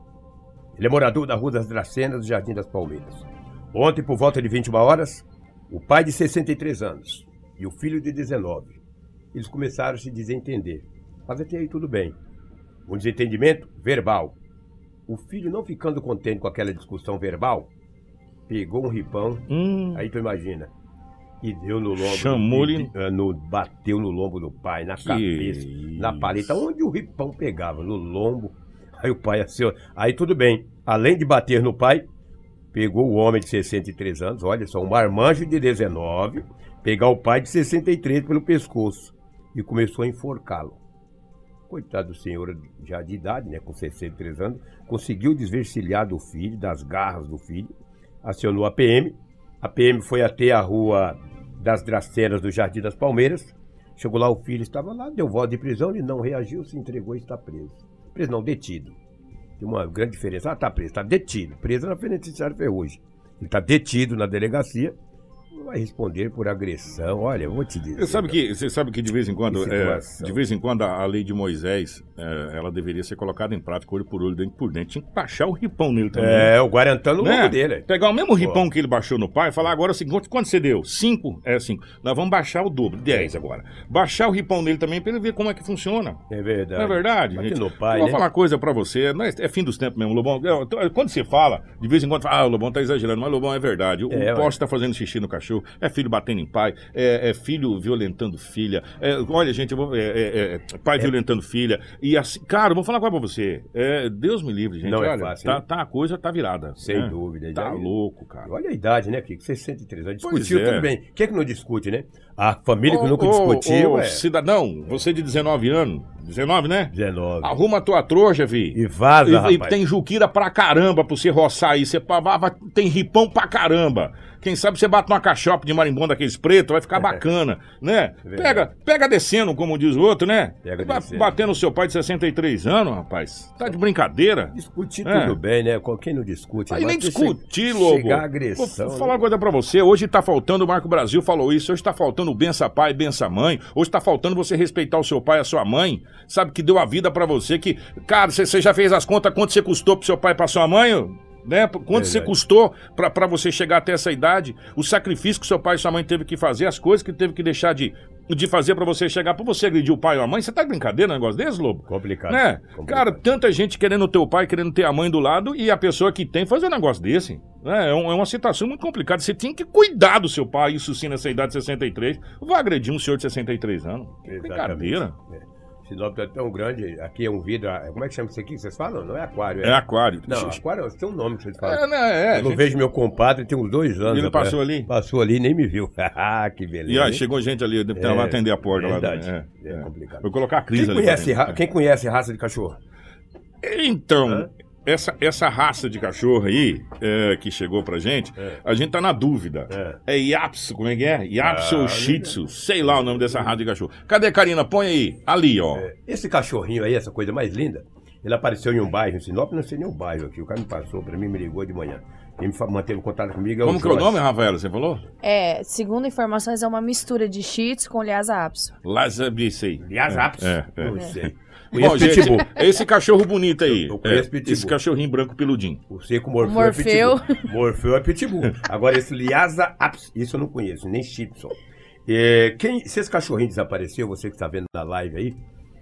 Ele é morador da Rua das Dracenas, do Jardim das Palmeiras. Ontem, por volta de 21 horas, o pai de 63 anos e o filho de 19, eles começaram a se desentender. Mas até aí tudo bem. Um desentendimento verbal. O filho, não ficando contente com aquela discussão verbal, pegou um ripão, Hum. aí tu imagina, e deu no lombo. Chamou-lhe- eh, bateu no lombo do pai, na Que cabeça, na paleta, onde o ripão pegava, no lombo. Aí o pai assim, aí tudo bem. Além de bater no pai, pegou o homem de 63 anos, olha só, um marmanjo de 19, pegar o pai de 63 pelo pescoço e começou a enforcá-lo. Coitado do senhor já de idade, né, com 63 anos, conseguiu desvencilhar do filho, das garras do filho, acionou a PM. A PM foi até a rua das Dracenas do Jardim das Palmeiras. Chegou lá, o filho estava lá, deu voz de prisão, ele não reagiu, se entregou e está preso. Preso não, detido. Tem uma grande diferença. Ah, tá preso, tá detido. Preso na penitenciária Ferrugem. Ele tá detido na delegacia. Vai responder por agressão. Olha, eu vou te dizer. Você sabe que, você sabe que de vez em quando, é, de vez em quando a, a lei de Moisés, é, ela deveria ser colocada em prática, olho por olho, dente por dente. Tinha que baixar o ripão nele também. É, o guarantã no Né? lombo dele. Pegar o mesmo ripão que ele baixou no pai e falar agora o seguinte, quanto você deu? Cinco? É cinco. Nós vamos baixar o dobro, dez agora. Baixar o ripão dele também pra ele ver como é que funciona. É verdade. Não é verdade, Bate gente? no pai, Eu vou né? falar uma coisa pra você, é, é fim dos tempos mesmo, Lobão. Quando você fala, de vez em quando fala, ah, o Lobão tá exagerando, mas Lobão é verdade. O, É, o poste tá fazendo xixi no cachorro, é filho batendo em pai, é, é filho violentando filha. é, olha, gente, vou, é, é, é, pai violentando filha. E assim, cara, vou falar coisa pra você. É, Deus me livre, gente. Não é olha, fácil, tá, tá, a coisa tá virada. Sem né? dúvida. Tá louco, cara. Olha a idade, né, Kiko? 63 anos. Discutiu, é. tudo bem. Quem é que não discute, né? A família que Ô, nunca ô, discutiu ô, é... Cidadão, você de 19 anos, 19, né? 19. Arruma a tua trouxa, vi. E vaza, E, e rapaz. tem juquira pra caramba pra você roçar aí. Você tem ripão pra caramba. Quem sabe você bate uma cachopa de marimbom daqueles pretos, vai ficar bacana, né? É verdade. Pega, pega descendo, como diz o outro, né? Pega descendo. Batendo o seu pai de 63 anos, rapaz. Tá de brincadeira? Discutir É. tudo bem, né? Com Quem não discute? Aí nem discutir, che- Lobo. Chegar agressão. Vou né? falar uma coisa pra você. Hoje tá faltando, o Marco Brasil falou isso. Hoje tá faltando o bença pai, bença mãe. Hoje tá faltando você respeitar o seu pai e a sua mãe. Sabe que deu a vida pra você. Que, cara, você você já fez as contas quanto você custou pro seu pai e pra sua mãe? Né? Quanto você Verdade. custou pra você chegar até essa idade? O sacrifício que seu pai e sua mãe teve que fazer, as coisas que teve que deixar de, de fazer pra você chegar, pra você agredir o pai ou a mãe. Você tá de brincadeira um negócio desse, Lobo? Complicado. Né? Complicado. Cara, tanta gente querendo o teu pai, querendo ter a mãe do lado e a pessoa que tem fazer um negócio desse. né? É, um- é uma situação muito complicada. Você tem que cuidar do seu pai, isso sim, nessa idade de 63. Vai agredir um senhor de 63 anos. Exatamente. Brincadeira. É. Sinop é tão grande, aqui é um vidro. ah, Como é que chama isso aqui vocês falam? Não é aquário. É aquário. Não, aquário tem um nome que vocês falam. É, né? É, Eu não gente- vejo meu compadre tem uns dois anos. Ele rapaz. passou ali? Passou ali e nem me viu. Ah, que beleza. E aí, hein? chegou gente ali, É, vai atender a porta verdade. lá. É, É é. complicado. Vou colocar a crise Quem ali. conhece, dentro. quem conhece raça de cachorro? Então, essa, essa raça de cachorro aí, é, que chegou pra gente, a gente tá na dúvida. É, Yapsu, como é que é? Yapsu Ah, ou Shih Tzu, sei lá o nome dessa raça de cachorro. Cadê, Karina? Põe aí. Ali, ó. Esse cachorrinho aí, essa coisa mais linda, ele apareceu em um bairro em Sinop, não sei nem o bairro aqui. O cara me passou pra mim, me ligou de manhã. Quem manteve contato comigo é Como o que é o nome, Rafaela? Você falou? É, segundo informações, é uma mistura de Shih Tzu com Lhasa Apso. Lazabicei. Lhasa Apso? É, é. Não sei. Bom, gente, esse cachorro bonito aí. Eu conheço é, Pitbull. Esse cachorrinho branco peludinho. O seco Morfeu, é Morfeu. é Pitbull. Morfeu é Pitbull. Agora, esse Liasa Aps, isso eu não conheço, nem Chipson. É, quem, se esse cachorrinho desapareceu, você que está vendo na live aí,